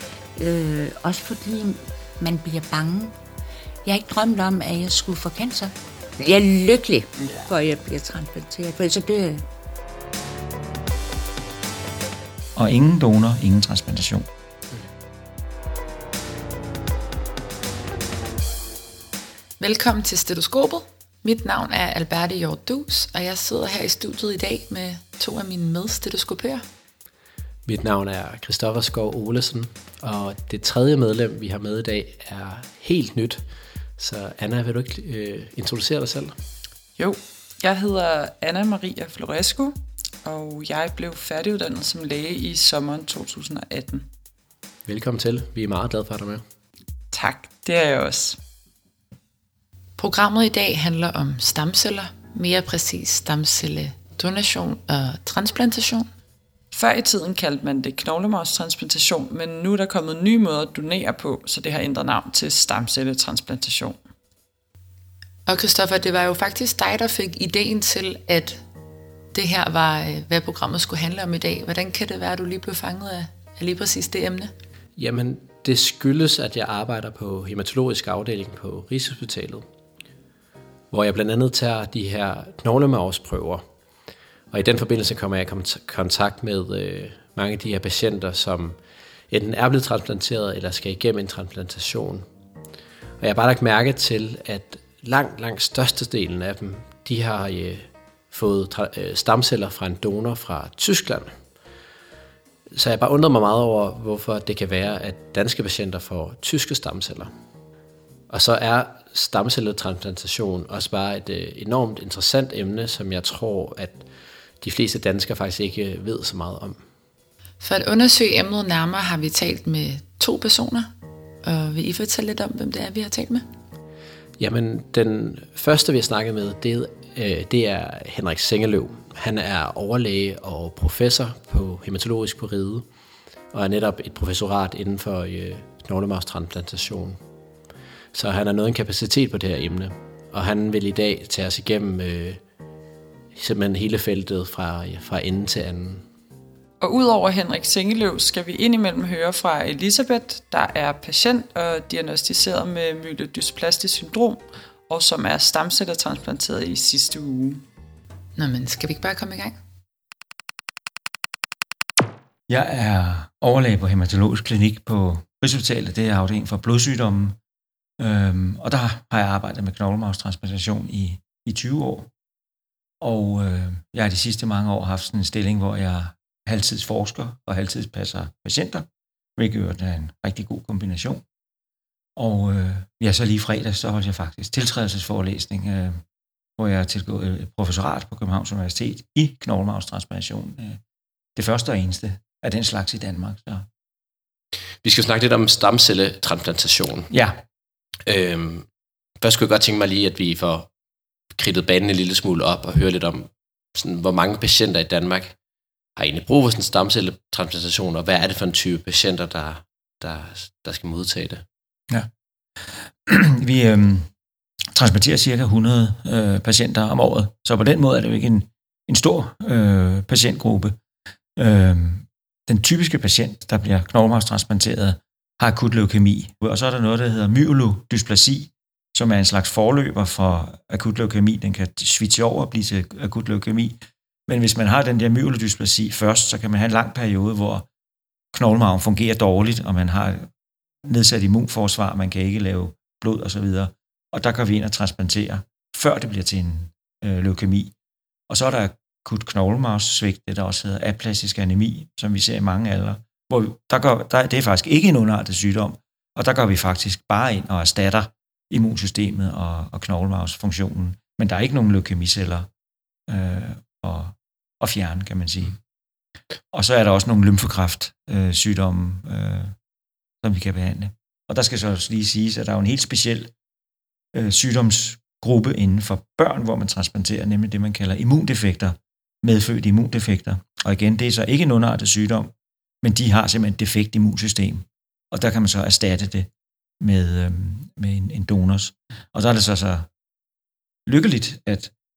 Øh, også fordi man bliver bange. Jeg har ikke drømt om, at jeg skulle få cancer. Jeg er lykkelig for, at jeg bliver transplanteret, for så dør jeg. Og ingen donor, ingen transplantation. Velkommen til Stetoskopet. Mit navn er Alberte Hjort Dus, og jeg sidder her i studiet i dag med to af mine medstetoskopører. Mit navn er Christoffer Skov Olesen, og det tredje medlem, vi har med i dag, er helt nyt. Så Anna, vil du ikke øh, introducere dig selv? Jo, jeg hedder Anna Maria Florescu, og jeg blev færdiguddannet som læge i sommeren 2018. Velkommen til. Vi er meget glade for at dig med. Tak, det er jeg også. Programmet i dag handler om stamceller, mere præcis stamcelledonation og transplantation. Før i tiden kaldte man det knoglemarvstransplantation, men nu er der kommet nye måder at donere på, så det har ændret navn til stamcelletransplantation. Og Christoffer, det var jo faktisk dig, der fik ideen til, at det her var, øh, hvad programmet skulle handle om i dag. Hvordan kan det være, at du lige blev fanget af, af lige præcis det emne? Jamen, det skyldes, at jeg arbejder på hematologisk afdeling på Rigshospitalet, hvor jeg blandt andet tager de her knoglemavsprøver. Og i den forbindelse kommer jeg i kontakt med øh, mange af de her patienter, som enten er blevet transplanteret eller skal igennem en transplantation. Og jeg har bare lagt mærke til, at langt, langt størstedelen af dem, de har øh, fået øh, stamceller fra en donor fra Tyskland. Så jeg bare undrer mig meget over, hvorfor det kan være, at danske patienter får tyske stamceller. Og så er stamcelletransplantation også bare et øh, enormt interessant emne, som jeg tror, at de fleste danskere faktisk ikke ved så meget om. For at undersøge emnet nærmere har vi talt med to personer, og vil I fortælle lidt om, hvem det er, vi har talt med? Jamen, den første, vi har snakket med, det, øh, det er Henrik Sengeløv. Han er overlæge og professor på hematologisk på Ride, og er netop et professorat inden for øh, knoglemarvstransplantation. Så han har noget en kapacitet på det her emne, og han vil i dag tage os igennem øh, simpelthen hele feltet fra, fra ende til anden. Og udover Henrik Sengeløv skal vi indimellem høre fra Elisabeth, der er patient og diagnostiseret med myelodysplastisk syndrom, og som er stamcelletransplanteret i sidste uge. Nå, men skal vi ikke bare komme i gang? Jeg er overlæge på hematologisk klinik på Rigshospitalet. Det er afdelingen for blodsygdomme. Øhm, og der har jeg arbejdet med knoglemarvstransplantation i, i 20 år. Og øh, jeg har de sidste mange år haft sådan en stilling, hvor jeg halvtidsforsker og halvtidspasser patienter, hvilket er en rigtig god kombination. Og øh, ja, så lige fredag, så holdt jeg faktisk tiltrædelsesforelæsning, øh, hvor jeg har tilgået et professorat på Københavns Universitet i knoglemarvstransplantation. Øh, det første og eneste af den slags i Danmark. Så. Vi skal snakke lidt om stamcelletransplantation. Ja. Øhm, først skulle jeg godt tænke mig lige, at vi får kridtet banen en lille smule op og høre lidt om, sådan, hvor mange patienter i Danmark har egentlig brug for sådan en stamcelletransplantation, og hvad er det for en type patienter, der, der, der skal modtage det? Ja. Vi øh, transplanterer cirka 100 øh, patienter om året, så på den måde er det jo ikke en, en stor øh, patientgruppe. Øh, den typiske patient, der bliver knoglemarvstransplanteret, har akut leukemi, og så er der noget, der hedder myelodysplasi, som er en slags forløber for akut leukemi. Den kan switche over og blive til akut leukemi. Men hvis man har den der myelodysplasi først, så kan man have en lang periode, hvor knoglemarven fungerer dårligt, og man har nedsat immunforsvar, man kan ikke lave blod osv. Og, og der kan vi ind og transplantere, før det bliver til en øh, leukemi. Og så er der akut knoglemarvssvigt, det der også hedder aplastisk anemi, som vi ser i mange aldre. Hvor der går, der, det er faktisk ikke en underartet sygdom, og der går vi faktisk bare ind og erstatter immunsystemet og, og knoglemarvsfunktionen. Men der er ikke nogen leukemiceller øh, at, at fjerne, kan man sige. Og så er der også nogle lymfekræftsygdomme, øh, sygdomme, øh, som vi kan behandle. Og der skal så også lige siges, at der er en helt speciel øh, sygdomsgruppe inden for børn, hvor man transplanterer, nemlig det, man kalder immundefekter, medfødte immundefekter. Og igen, det er så ikke en underartet sygdom, men de har simpelthen et defekt immunsystem. Og der kan man så erstatte det med, øh, med en, en donors. Og så er det så så lykkeligt, at